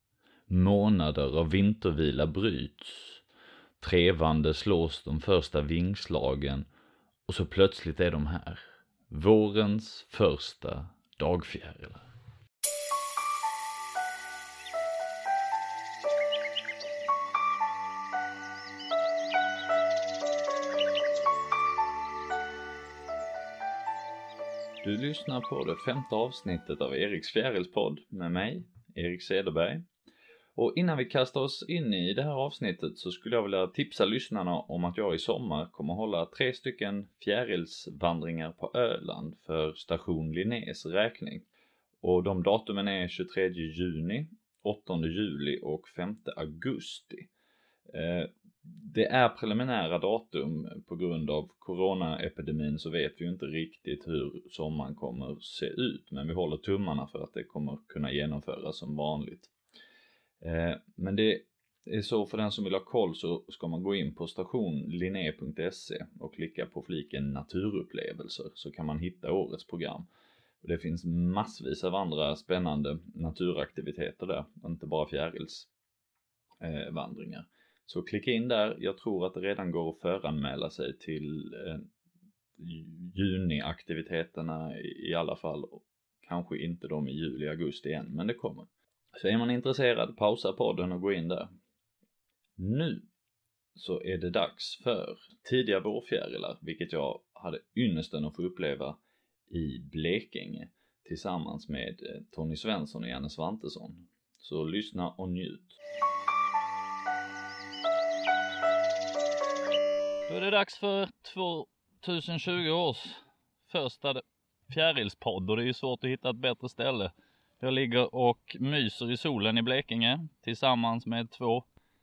Månader av vintervila bryts. Trevande slås de första vingslagen och så plötsligt är de här. Vårens första dagfjärilar. Du lyssnar på det femte avsnittet av Eriks fjärilspodd med mig, Erik Cederberg. Och innan vi kastar oss in i det här avsnittet så skulle jag vilja tipsa lyssnarna om att jag i sommar kommer hålla tre stycken fjärilsvandringar på Öland för station Linnés räkning. Och de datumen är 23 juni, 8 juli och 5 augusti. Eh, det är preliminära datum på grund av coronaepidemin så vet vi ju inte riktigt hur sommaren kommer se ut men vi håller tummarna för att det kommer kunna genomföras som vanligt. Eh, men det är så för den som vill ha koll så ska man gå in på stationlinne.se och klicka på fliken naturupplevelser så kan man hitta årets program. Det finns massvis av andra spännande naturaktiviteter där, inte bara fjärilsvandringar. Så klicka in där, jag tror att det redan går att föranmäla sig till eh, juniaktiviteterna i, i alla fall. Kanske inte de i juli, augusti än, men det kommer. Så är man intresserad, pausa podden och gå in där. Nu så är det dags för tidiga vårfjärilar, vilket jag hade ynnesten att få uppleva i Blekinge tillsammans med eh, Tony Svensson och Janne Svantesson. Så lyssna och njut. Då är det dags för 2020 års första fjärilspodd och det är ju svårt att hitta ett bättre ställe. Jag ligger och myser i solen i Blekinge tillsammans med två